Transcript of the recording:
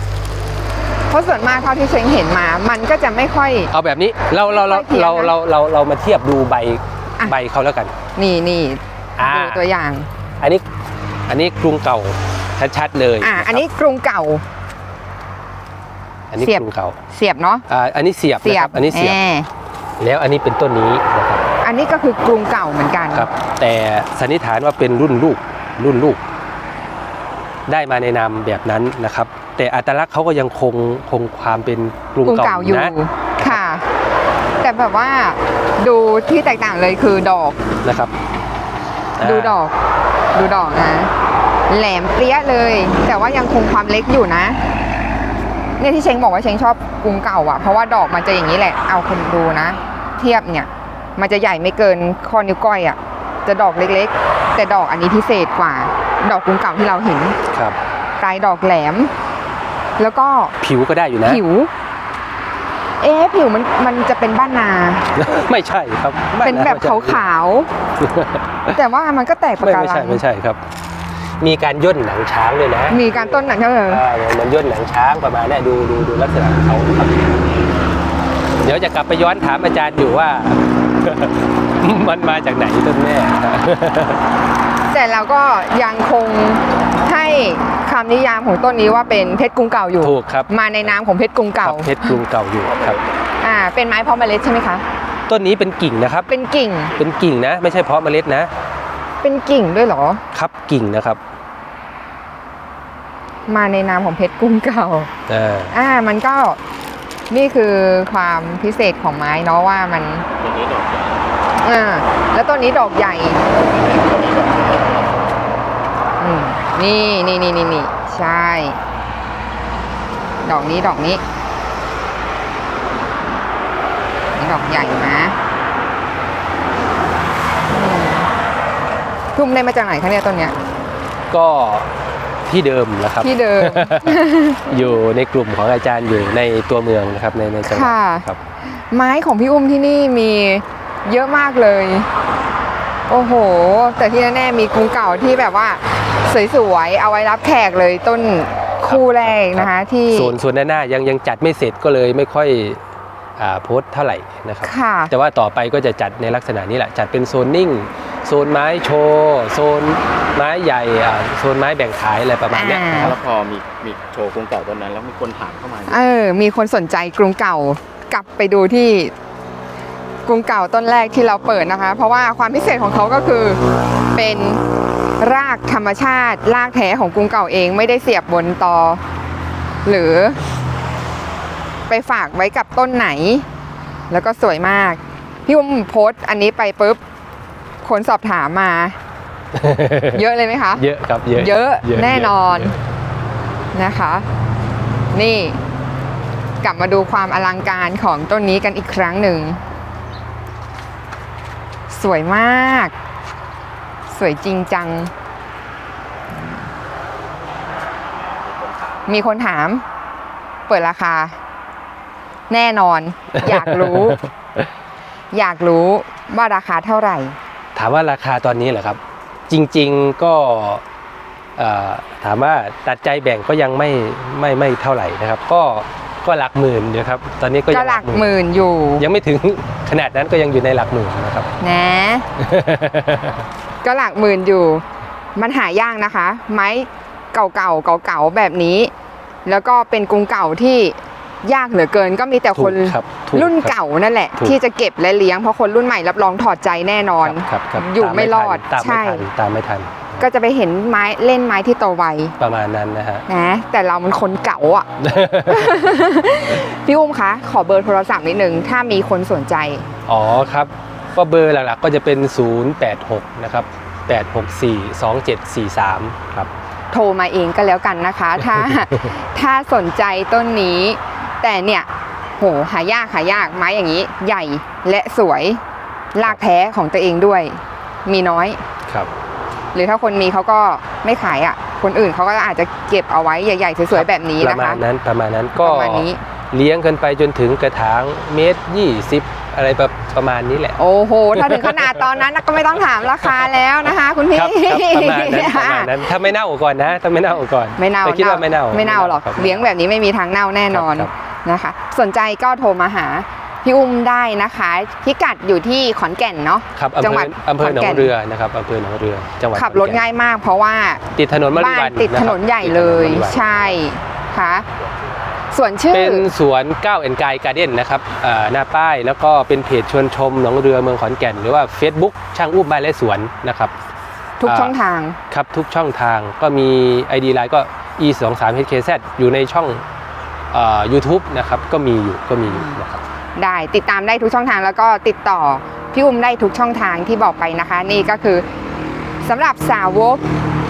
เพราะส่วนมากเท่าที่เชงเห็นมา มันก็จะไม่ค่อย เอาแบบนี้เราเราเราไม่ค่อยเพี้ยนเรานะเราเราเรามาเทียบดูใบอะใบเขาแล้วกัน นี่นี่อ่าดูตัวอย่าง อันนี้ อันนี้กรุงเก่าชัดๆเลยอ่าะครับอันนี้กรุงเก่า อันนี้เสียบ กรุงเก่าเสียบเนาะ อ่าอันนี้เสียบเสียนะคบรับอันนี้เสียบ แแล้วอันนี้เป็นต้นนี้นะครับอันนี้ก็คือกรุงเก่าเหมือนกัน ครับ แต่สันนิษฐานว่าเป็นรุ่นลูกรุ่นลูก ได้มาในนามแบบนั้นนะครับ แต่อัตลักษณ์เขาก็ยังคงคงความเป็นกรุงกรุงเก่าเก่าอยู่นะค่ะ แต่แบบว่าดูที่แตกต่างเลยคือดอก นะครับา ดูดอก ดูดอกนะ แหลมเปรี้ยเลย แต่ว่ายังคงความเล็กอยู่นะ เนี่ยที่เชงบอกว่าเชงชอบกรุงเก่าอะ เพราะว่าดอกมันจะอย่างนี้แหละ เอาคนดูนะ เทียบเนี่ย มันจะใหญ่ไม่เกินข้อนิ้วก้อยอะ จะดอกเล็กๆ แต่ดอกอันนี้พิเศษกว่า ดอกกรุงเก่าที่เราเห็น ครับปลายดอกแหลม แล้วก็ผิวก็ได้อยู่นะ ผิว เอ๊ะผิวมันมันจะเป็นบ้านนา ไม่ใช่ครับไม่เป็นแบบไม่ใช่ขาวๆ แต่ว่ามันก็แตกปะไม่กาไม่รัใช่งไม่ใช่ครับ มีการย่นหนังช้างด้วยนะ มีการต้นหนังเอออ่าเหมือนย่นหนังช้างประมาณเนี้ยดูดูดูลักษณะของเขาครับ เดี๋ยวจะกลับไปย้อนถามอาจารย์อยู่ว่า มันมาจากไหนต้นแม่แต่เราก็ยังคงให้ คำนิยามของต้นนี้ว่าเป็นเพชรกรุงเก่าอยู่ ถูกครับมาในนามของเพชรกรุงคเก่ารับเพชรกรุงเก่าอยู่ครับอ่าเป็นไม้เพาะเมล็ดใช่ไหมคะ ต้นนี้เป็นกิ่งนะครับ เป็นกิ่ง เป็นกิ่งนะ ไม่ใช่เพาะเมล็ดนะ เป็นกิ่งด้วยเหรอ ครับกิ่งนะครับ มาในนามของเพชรกรุงเก่าอ่าอ่ามันก็นี่คือความพิเศษของไม้เนาะว่ามันอ่าแล้วต้นนี้ดอกใหญ่อืม นี่นี่นี่นี่นี่เชใช่ ดอกนี้ดอกนี้นี่ดอกใหญ่นะอืมทุ่มได้มาจากไหนคะเนี่ยต้นเนี้ย ก็ที่เดิมนะครับ ที่เดิม อยู่ในกลุ่มของอาจารย์อยู่ในตัวเมืองนะครับในในจังหวัดค่ะ ครับ ไม้ของพี่อุ้มที่นี่มีเยอะมากเลย โอ้โห แต่ที่แน่ๆมีกรุงเก่าที่แบบว่า สวยๆ เอาไว้รับแขกเลยต้นคู่แรกนะคะที่ส่วนส่วนด้านหน้ายังยังจัดไม่เสร็จก็เลยไม่ค่อยอ่าโพสต์เท่าไหร่นะครับค่ะแต่ว่าต่อไปก็จะจัดในลักษณะนี้แหละจัดเป็นโซนนิ่ง โซนไม้โชว์โซนไม้ใหญ่อ่าโซนไม้แบ่งขายอะไรประมาณเนี้ยอ่านะครับแล้วพอมีมีโชว์กรุงเก่าตอนนั้น แล้วมีคนถามเข้ามาเออมีคนสนใจกรุงเก่ากลับไปดูที่กรุงเก่าต้นแรกที่เราเปิดนะคะ เพราะว่าความพิเศษของเขาก็คือเป็น รากธรรมชาติ รากแท้ของกรุงเก่าเองไม่ได้เสียบบนตอ หรือ ไปฝากไว้กับต้นไหน แล้วก็สวยมาก พี่อุ้มโพสต์อันนี้ไปปุ๊บ คนสอบถามมา เยอะเลยไหมคะ เยอะครับเยอะเยอะแน่นอนเยะนะคะ นี่กลับมาดูความอลังการของต้นนี้กันอีกครั้งหนึ่ง สวยมาก สวยจริงจัง มีคนถาม เปิดราคา แน่นอน อยากรู้ อยากรู้ว่าราคาเท่าไหร่ ถามว่าราคาตอนนี้เหรอครับ จริง ๆก็เอ่อถามว่าตัดใจแบ่งก็ยังไม่ไม่ไม่เท่าไหร่นะครับ ก็ก็หลักหมื่นอยู่ครับ ตอนนี้ก็ก็ยังหลักหมื่นอยู่ ยังไม่ถึงขนาดนั้นก็ยังอยู่ในหลักหมื่นนะครับนะ ก็หลักหมื่นอยู่ มันหายากนะคะ ไม้เก่าๆเก่าๆแบบนี้ แล้วก็เป็นกรุงเก่าที่ยากเหลือเกิน ก็มีแต่ถูคกนครับถูกรุ่นครับเก่านั่นแหละถูกที่จะเก็บและเลี้ยงเพราะคนรุ่นใหม่รับรองถอดใจแน่นอนครับครับอยู่ตาไม่รอดทันตามใช่ไม่ทันตามไม่ทันก็จะไปเห็นไม้เล่นไม้ที่โตไวประมาณนั้นนะฮะนะแต่เรามันคนเก่าอะ พี่อุ้มคะขอเบอร์โทรศัพท์นิดนึง ถ้ามีคนสนใจ อ๋อครับ ก็เบอร์หลักๆก็จะเป็น 086 นะครับ 864 2743 ครับ โทรมาเองก็แล้วกันนะคะ ถ้า ถ้าสนใจต้นนี้ แต่เนี่ย โหหายากหายากไม้อย่างนี้ ใหญ่และสวยลากแท้ของตัวเองด้วย มีน้อยครับ หรือถ้าคนมีเขาก็ไม่ขายอะ คนอื่นเขาก็อาจจะเก็บเอาไว้ใหญ่ๆสวยๆแบบนี้ปนะระมาคะ ณนั้นประมาณนั้นก็ประมาณนี้ เลี้ยงกันไปจนถึงกระถางเมตรยี่สิบ อะไรประประมาณนี้แหละ โอ้โห ถ้าถึงขนาดตอนนั้นก็ไม่ต้องถามราคาแล้วนะคะ คุณพี่ครับครับประมาณนั้นประมาณนั้นถ้าไม่เน่าก่อนนะถ้าไม่เน่าก่อนไม่เน่าแต่คิดว่าไม่เน่าไม่เน่าหรอกคบเลี้ยงแบบนี้ไม่มีทางเน่าแน่นอนครับนะคะ สนใจก็โทรมาหาพี่อุ้มได้นะคะ พิกัดอยู่ที่ขอนแก่นเนาะครับอำจังเภหวัอดอำเภอหนอขอนแก่งนเรือนะครับอำเภอหนองเรือจังหวัดขับรถขอนแก่นง่ายมากเพราะว่าติดถนนมะลิบ้านวันติดถนนใหญ่ะครับเลยติดถนนมะลิวันใช่ค่ะ ส่วนชื่อ เป็นสวนก้าวแอนกายการ์เด้นนะครับอ่าหน้าป้ายแล้วก็เป็นเพจชวนชมหนองเรือเมืองขอนแก่น หรือว่า Facebook ช่างอุ้มบ้านและสวนนะครับทุกอ่าช่องทาง ครับทุกช่องทางก็มี ID ไลน์ก็ e 2 3 hkz อยู่ในช่องอ่า YouTube นะครับก็มีอยู่ก็มีอยู่นะครับได้ติดตามได้ทุกช่องทางแล้วก็ติดต่อพี่อุ้มได้ทุกช่องทางที่บอกไปนะคะ นี่ก็คือสำหรับสาวก